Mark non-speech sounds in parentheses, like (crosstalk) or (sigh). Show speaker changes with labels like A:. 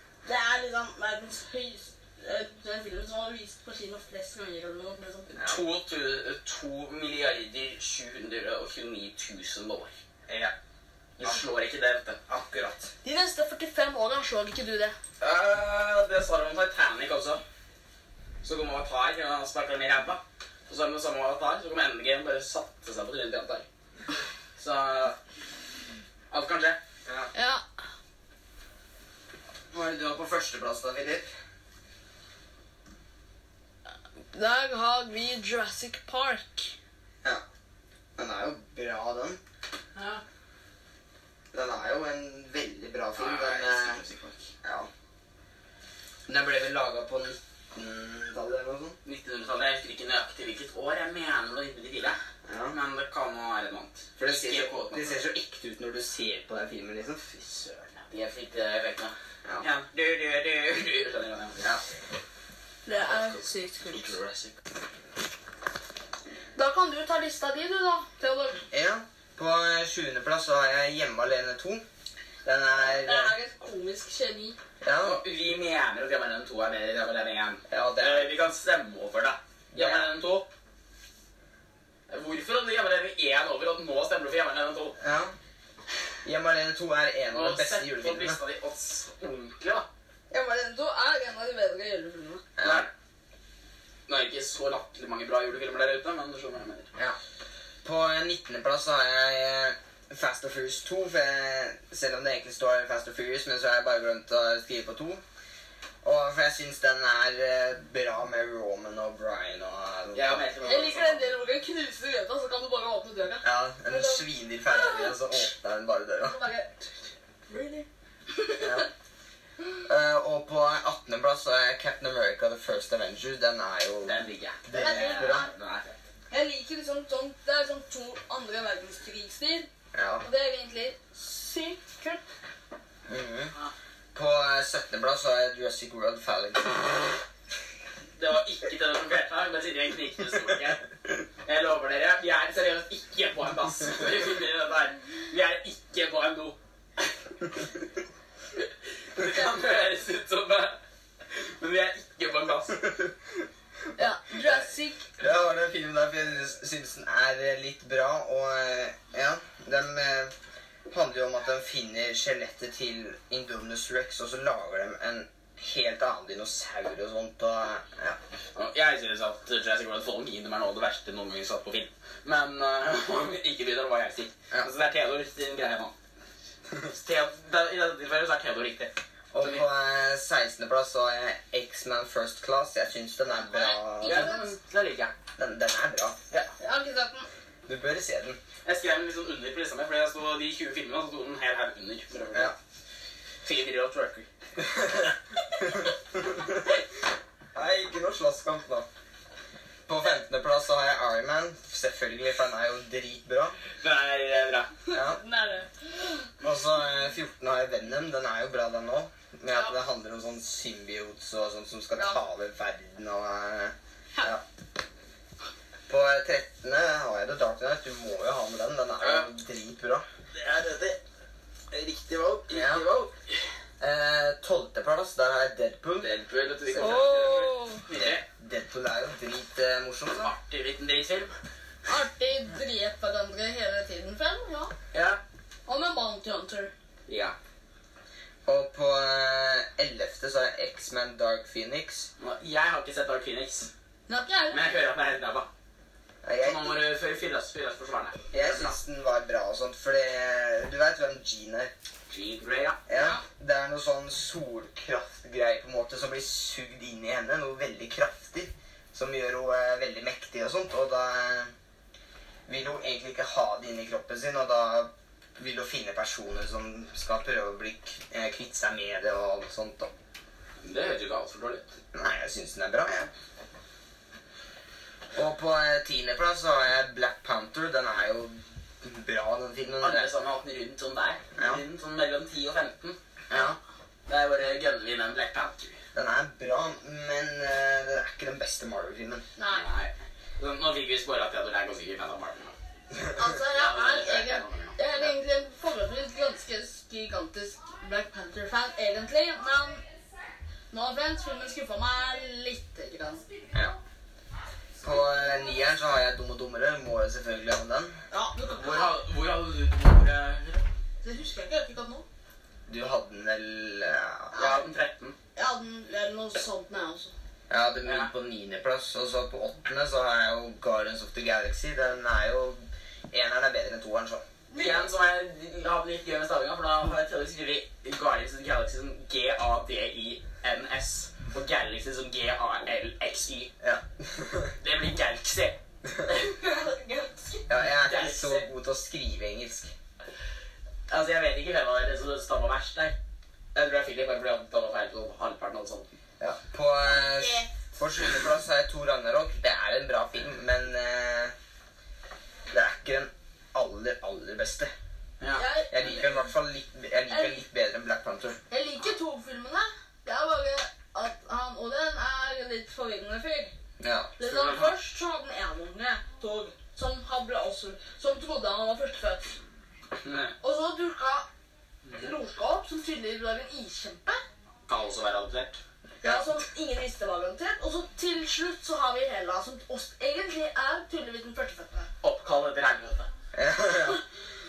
A: Det er liksom verdens høyeste eh, den filmen som har vist på kino flest ganger eller noe. Liksom.
B: 2 milliarder 729 000 dollar.
C: Ja,
B: Du slår ikke det, vet du.
C: akkurat.
A: De neste 45 åra slår ikke du det.
B: Eh, det sa de om Titanic også. Så kom Avatar og sparka dem i ræva. Og så er det med samme Avatar, så kom Endgame og bare satte seg på trynet til Avatar. Så alt kan skje.
C: Ja.
A: Ja.
C: Hva er det du har på førsteplass da, Philip?
A: I dag har vi Jurassic Park.
C: Ja. Den er jo bra, den.
B: Ja.
C: Den er jo en veldig bra film. Den, eh, ja. den ble vel laga på 19-tallet eller noe sånt?
B: 1900-tallet. Jeg husker ikke nøyaktig hvilket år. Jeg mener noe inntil tidlig.
C: Ja.
B: Men det kan jo være noe annet.
C: For det ser,
B: Ikke
C: så,
B: kåt,
C: det
B: men-
C: ser så ekte ut når du ser på den filmen, liksom.
B: Fy søren. ja. De er fikk det effektene.
C: Ja.
B: Ja. Du, du, du, du. Skjønner du hva
C: Ja.
A: Det er sykt
B: jeg
A: kult.
B: mener?
A: Da kan du ta lista di, du, da, Theodor.
C: ja. På eh, sjuendeplass så har jeg Hjemme alene 2. Den er
A: Det
C: eh,
A: er et komisk geni.
C: Ja,
B: Og Vi mener at Jammer NN2 er bedre enn Jammer NN1.
C: ja det er
B: Vi kan stemme over det. Jammer NN2. Hvorfor hadde Jammer NN1 over, og nå stemmer du for Jammer NN2?
C: Ja. Hjemme alene 2 er en av
B: Nå
C: de beste
B: setter opp
C: julefilmene.
B: lista di oss ordentlig, da.
A: Hjemmelento er en av de bedre julefilmene.
C: Ja.
B: Nå er det ikke så latterlig mange bra julefilmer der ute, men du skjønner hva jeg mener.
C: Ja. På 19. plass så har jeg eh, Fast and Furious 2. For jeg, selv om det egentlig står Fast and Furious, men så har jeg bare glemt å skrive på 2. Og for jeg syns den er eh, bra med Roman og Brian og
B: Jeg har merket meg
A: Jeg liker den delen hvor du knuser grøta, så kan du bare åpne døra.
C: Ja, den sviner ferdig, og så åpner den bare døra.
A: Og bare, really?
C: Ja. Eh, og på 18. plass så har jeg Captain America The First Avenger. Den er jo
B: Den digger jeg.
C: Den er bra.
B: Den er fett.
A: (laughs) Jeg liker liksom sånn Det er sånn to andre verdenskrigstil,
C: Ja.
A: og det er egentlig sykt kult.
C: Mhm. På eh, 17. plass så har jeg Jurassic World Falcon.
B: Det var ikke det som flertallet, her, men siden jeg knikte storket. Jeg lover dere, vi er seriøst ikke på en dass. når (laughs) Vi finner dette her. Vi er ikke på en do. (laughs)
C: (laughs)
B: Det kan høres ut som det, men vi er ikke på en dass.
A: Ja, Jurassic
C: (laughs) Ja, det var den filmen der, for jeg synes syns den er eh, litt bra, og eh, ja De eh, handler jo om at de finner skjelettet til Indominus Rex, og så lager de en helt annen dinosaur og sånt, og ja. (laughs)
B: Og jeg synes at Jurassic World Fallen er noe av det verste noen gang satt på film. Men eh, (laughs) ikke bry deg om hva jeg sier.
C: Ja.
B: Altså, det er Theodor sin greie nå. Så Theo- det, I dette tilfellet så er Theodor riktig.
C: Og på eh, 16. plass så har jeg X-Man First Class. Jeg syns den er
B: Ja,
C: bra.
B: den, den liker jeg.
C: Den, den er bra.
A: Jeg har ikke sett den.
C: Du bør se den. (laughs)
B: Jeg skrev den litt sånn under på lista mi, fordi jeg sto de 20 filmene, og så sto den her her under. For å-
C: Ja.
B: Fire Real Trucker.
C: Nei, ikke noe slåsskamp nå. På 15. plass så har jeg Ironman. Selvfølgelig, for den er jo dritbra.
B: Den er eh, bra.
C: Ja.
A: (laughs) Den er det.
C: Og så eh, 14 har jeg Venom. Den er jo bra, den òg. Med at det handler om sånn symbiots og sånt som skal
A: Ja.
C: ta over verden og eh, Ja. På 13. har jeg The Dark Knight. Du må jo ha med den. Den er jo dritbra.
B: Det er det. Riktig valg. Riktig
C: Ja.
B: valg.
C: Eh, 12. plass, der har jeg Deadpool.
B: Deadpool, vet du. vi kommer
A: Åh,
B: til det. Videre.
C: Deadpool er jo dritmorsom. da.
B: Artig liten drittfilm.
A: artig drep hverandre hele tiden frem, ja.
B: Ja.
A: Og med Bounty Hunter.
B: Ja.
C: Og på eh, 11. så har jeg X-Man Dark Phoenix.
B: Nå, Jeg har ikke sett Dark Phoenix,
A: Den har ikke jeg.
B: men jeg hører at den er helt ræva.
C: Ja,
B: Så nå
C: Jeg,
B: må du fy- fylles fylles for svarene.
C: jeg syns den var bra og sånt, fordi eh, du veit hvem Jean er?
B: Jean Grey, ja.
C: Ja. Det er noe sånn solkraftgreie på en måte som blir sugd inn i henne. Noe veldig kraftig som gjør henne eh, veldig mektig og sånt. Og da eh, vil hun egentlig ikke ha det inni kroppen sin, og da vil hun finne personer som skal prøve å bli k- eh, kvitt seg med det og alt sånt. da.
B: Det høres jo ikke altfor dårlig ut.
C: Nei, jeg syns den er bra, jeg. Og på eh, tiendeplass så har jeg Black Panther. Den er jo bra, den filmen.
B: Alle sammen har hatt den rundt sånn der.
C: Ja.
B: Rundt sånn mellom 10 og 15.
C: Ja,
B: Der bare gønner vi den Black Panther.
C: den er bra, men eh, den er ikke den beste Marvel-filmen.
A: Nei.
B: Nei. Så Nå fikk vi spore at Theodor er ganske ikke fan av Marvel. nå.
A: Altså, jeg er egentlig, jeg er egentlig en forholdsvis ganske gigantisk Black Panther-fan, egentlig, men nå har jeg filmen skuffa meg lite grann.
C: (laughs) Ja. På eh, nieren så har jeg Dum og dummere. Må jo selvfølgelig ha med den.
A: Ja, du kan
B: Hvor ha- hvor hadde du hvor, eh,
A: Det husker jeg ikke akkurat nå.
C: Du hadde den vel eh,
B: Ja, den 13.
A: Jeg hadde den- eller noe sånt, jeg også.
C: Jeg hadde den på niendeplass, og så på åttende så har jeg jo Guardians of the Galaxy. Den er jo Eneren er bedre enn toeren, så.
A: (laughs)
B: Igjen så har jeg hatt litt gøy med stavinga, for da har jeg Theodor skrevet Guardians of the Galaxy som G-A-D-I-N-S og Galaxy som G-A-L-X-Y.
C: Ja.
B: Det blir Galaxy.
C: ja. Jeg er ikke så god til å skrive engelsk.
B: Altså, jeg vet ikke hvem av dere som stammer verst der. Jeg tror det er Philip, bare fordi han tar feil på halvparten og sånn.
C: Ja, på, eh, på sjuendeplass har jeg Thor Ragnarok. Det er en bra film, men eh, det er ikke den aller, aller beste.
B: Ja.
C: Jeg liker den i hvert fall litt, jeg liker den litt bedre enn Black Panther.
A: Jeg liker Thor-filmene. Det er bare at han Odin er en litt forvirrende fyr.
C: Ja. (laughs)
A: Liksom, først så hadde han en unge, Thor, som, han ble også, som trodde han var førstefødt. Og så dukka Loka opp, som tydeligvis var en iskjempe.
B: Kan også være adoptert.
A: Ja, som ingen visste var garantert. Og så til slutt så har vi Hela, som også egentlig er tydeligvis den førstefødte.
B: Oppkall etter helvete.